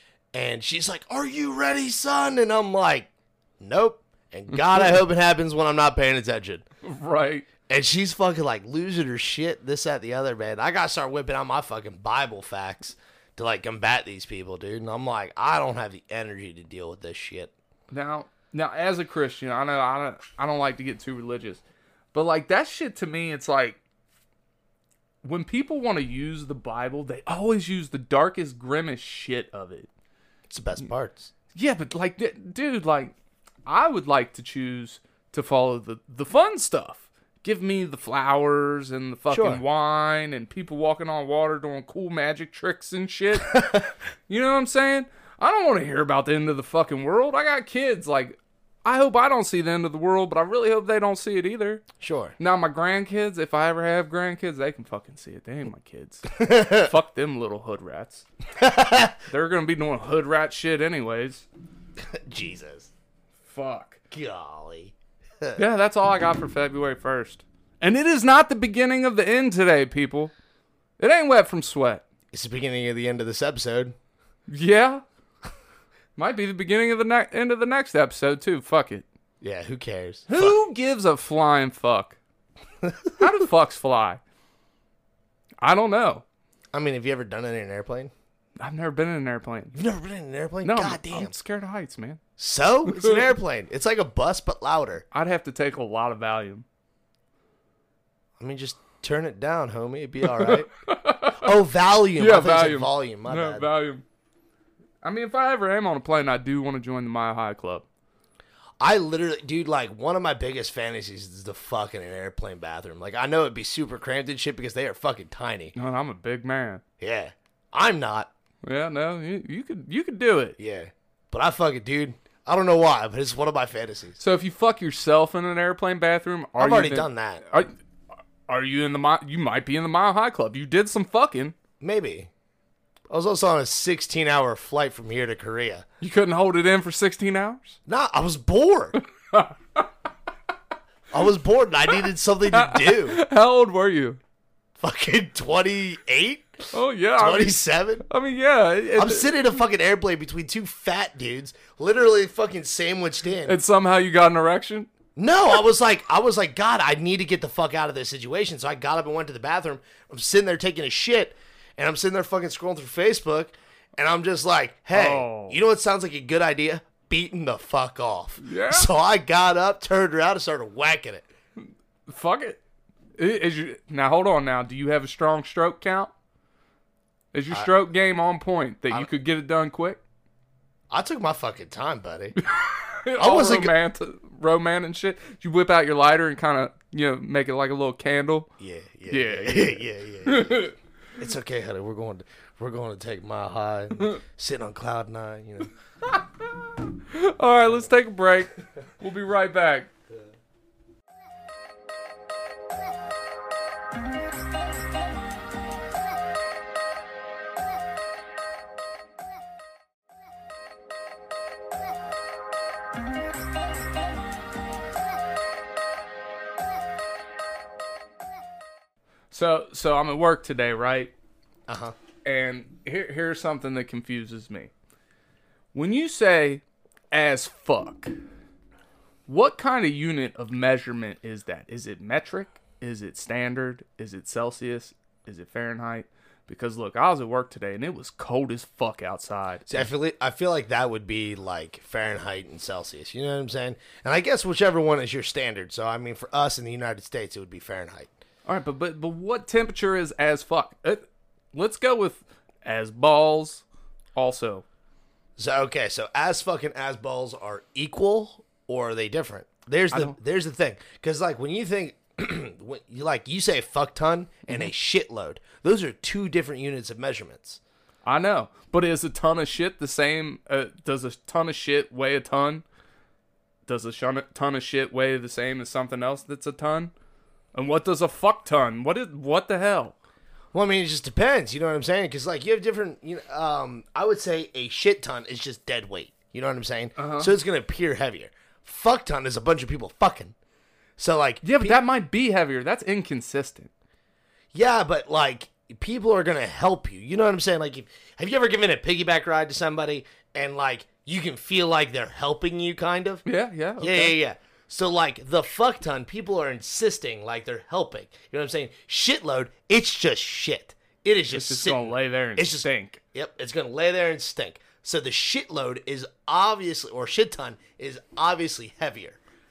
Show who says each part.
Speaker 1: and she's like are you ready son and i'm like nope and god i hope it happens when i'm not paying attention
Speaker 2: Right.
Speaker 1: And she's fucking like losing her shit, this, that, the other, man. I gotta start whipping out my fucking Bible facts to like combat these people, dude. And I'm like, I don't have the energy to deal with this shit.
Speaker 2: Now, now, as a Christian, I know I don't, I don't like to get too religious, but like that shit to me, it's like when people want to use the Bible, they always use the darkest, grimmest shit of it.
Speaker 1: It's the best parts.
Speaker 2: Yeah, but like, d- dude, like, I would like to choose to follow the the fun stuff. give me the flowers and the fucking
Speaker 1: Sure.
Speaker 2: wine and people walking on water doing cool magic tricks and shit. you know what I'm saying? I don't want to hear about the end of the fucking world. I got kids. Like, I hope I don't see the end of the world, but I really hope they don't see it either.
Speaker 1: Sure.
Speaker 2: Now my grandkids, if I ever have grandkids, they can fucking see it. They ain't my kids. Fuck them little hood rats. They're gonna be doing hood rat shit anyways.
Speaker 1: Jesus.
Speaker 2: Fuck.
Speaker 1: Golly.
Speaker 2: Yeah, that's all I got for February first. And it is not the beginning of the end today, people. It ain't wet from sweat.
Speaker 1: It's the beginning of the end of this episode.
Speaker 2: Yeah. Might be the beginning of the ne- end of the next episode too. Fuck it.
Speaker 1: Yeah, who cares?
Speaker 2: Who gives a flying fuck? How do fucks fly? I don't know.
Speaker 1: I mean, have you ever done it in an airplane?
Speaker 2: I've never been in an airplane.
Speaker 1: You've never been in an airplane?
Speaker 2: No, I'm-
Speaker 1: God damn.
Speaker 2: I'm scared of heights, man.
Speaker 1: So? It's an airplane. It's like a bus, but louder.
Speaker 2: I'd have to take a lot of Valium.
Speaker 1: I mean, just turn it down, homie. It'd be all right. oh, volume. I thought you said volume. My
Speaker 2: no,
Speaker 1: bad.
Speaker 2: Valium. I mean, if I ever am on a plane, I do want to join the Mile High Club.
Speaker 1: I literally, dude, like one of my biggest fantasies is to fuck in an airplane bathroom. Like, I know it'd be super cramped and shit because they are fucking tiny.
Speaker 2: No, I'm a big man.
Speaker 1: Yeah. I'm not.
Speaker 2: Yeah, no, you, you could you could do it.
Speaker 1: Yeah. But I fuck it, dude. I don't know why, but it's one of my fantasies.
Speaker 2: So if you fuck yourself in an airplane bathroom, are
Speaker 1: I've
Speaker 2: you
Speaker 1: already
Speaker 2: the-
Speaker 1: done that.
Speaker 2: Are, are you in the mile? You might be in the Mile High Club. You did some fucking.
Speaker 1: Maybe. I was also on a 16 hour flight from here to Korea.
Speaker 2: You couldn't hold it in for 16 hours.
Speaker 1: Nah, I was bored. I was bored and I needed something to do.
Speaker 2: How old were you?
Speaker 1: Fucking 28?
Speaker 2: Oh yeah, I mean,
Speaker 1: 27?
Speaker 2: I mean yeah. it- it-
Speaker 1: I'm sitting in a fucking airplane between two fat dudes, literally fucking sandwiched in.
Speaker 2: and somehow you got an erection.
Speaker 1: No, I was like, I was like, God, I need to get the fuck out of this situation. So I got up and went to the bathroom. I'm sitting there taking a shit, and I'm sitting there fucking scrolling through Facebook, and I'm just like, Hey,
Speaker 2: Oh.
Speaker 1: you know what sounds like a good idea? Beating the fuck off.
Speaker 2: Yeah.
Speaker 1: So I got up, turned around, and started whacking it.
Speaker 2: Fuck it. I- Is your, now hold on. Now, do you have a strong stroke count? Is your stroke game on point that you could get it done quick?
Speaker 1: I took my fucking time, buddy.
Speaker 2: I
Speaker 1: wasn't go-
Speaker 2: romance, roman and shit. Did you whip out your lighter and kind of you know make it like a little candle.
Speaker 1: Yeah, yeah,
Speaker 2: Yeah,
Speaker 1: yeah, yeah, yeah. yeah, yeah. it's okay, honey. We're going to we're going to take my high, and sit on cloud nine. You know,
Speaker 2: All right, let's take a break. We'll be right back. So, so I'm at work today, right?
Speaker 1: uh huh.
Speaker 2: And here, here's something that confuses me. When you say as fuck, what kind of unit of measurement is that? Is it metric? Is it standard? Is it Celsius? Is it Fahrenheit? Because look, I was at work today and it was cold as fuck outside.
Speaker 1: See, I feel I feel like that would be like Fahrenheit and Celsius. You know what I'm saying? And I guess whichever one is your standard. So I mean, for us in the United States, it would be Fahrenheit.
Speaker 2: All right, but but but what temperature is as fuck? It, let's go with as balls. Also,
Speaker 1: So okay, so as fucking as balls are equal or are they different? There's the there's the thing because like when you think when you like you say a fuck ton and a shitload, those are two different units of measurements.
Speaker 2: I know, but is a ton of shit the same? Uh, does a ton of shit weigh a ton? Does a shun- ton of shit weigh the same as something else that's a ton? And what does a fuck ton? What is what the hell?
Speaker 1: Well, I mean, it just depends. You know what I'm saying? Because like you have different. You know, um, I would say a shit ton is just dead weight. You know what I'm saying?
Speaker 2: Uh-huh.
Speaker 1: So it's gonna appear heavier. Fuck ton is a bunch of people fucking. So like
Speaker 2: Yeah, but that might be heavier. That's inconsistent.
Speaker 1: yeah, but like people are gonna help you. You know what I'm saying? Like, if, have you ever given a piggyback ride to somebody and like you can feel like they're helping you, kind of?
Speaker 2: Yeah, yeah,
Speaker 1: Yeah,
Speaker 2: okay.
Speaker 1: yeah, yeah. So like the fuck ton, people are insisting like they're helping. You know what I'm saying? Shitload, it's just shit. It is
Speaker 2: It's
Speaker 1: just
Speaker 2: just
Speaker 1: sitting.
Speaker 2: gonna lay there and
Speaker 1: It's just-
Speaker 2: stink.
Speaker 1: Yep, it's gonna lay there and stink. So the shitload is obviously, or shit ton is obviously heavier.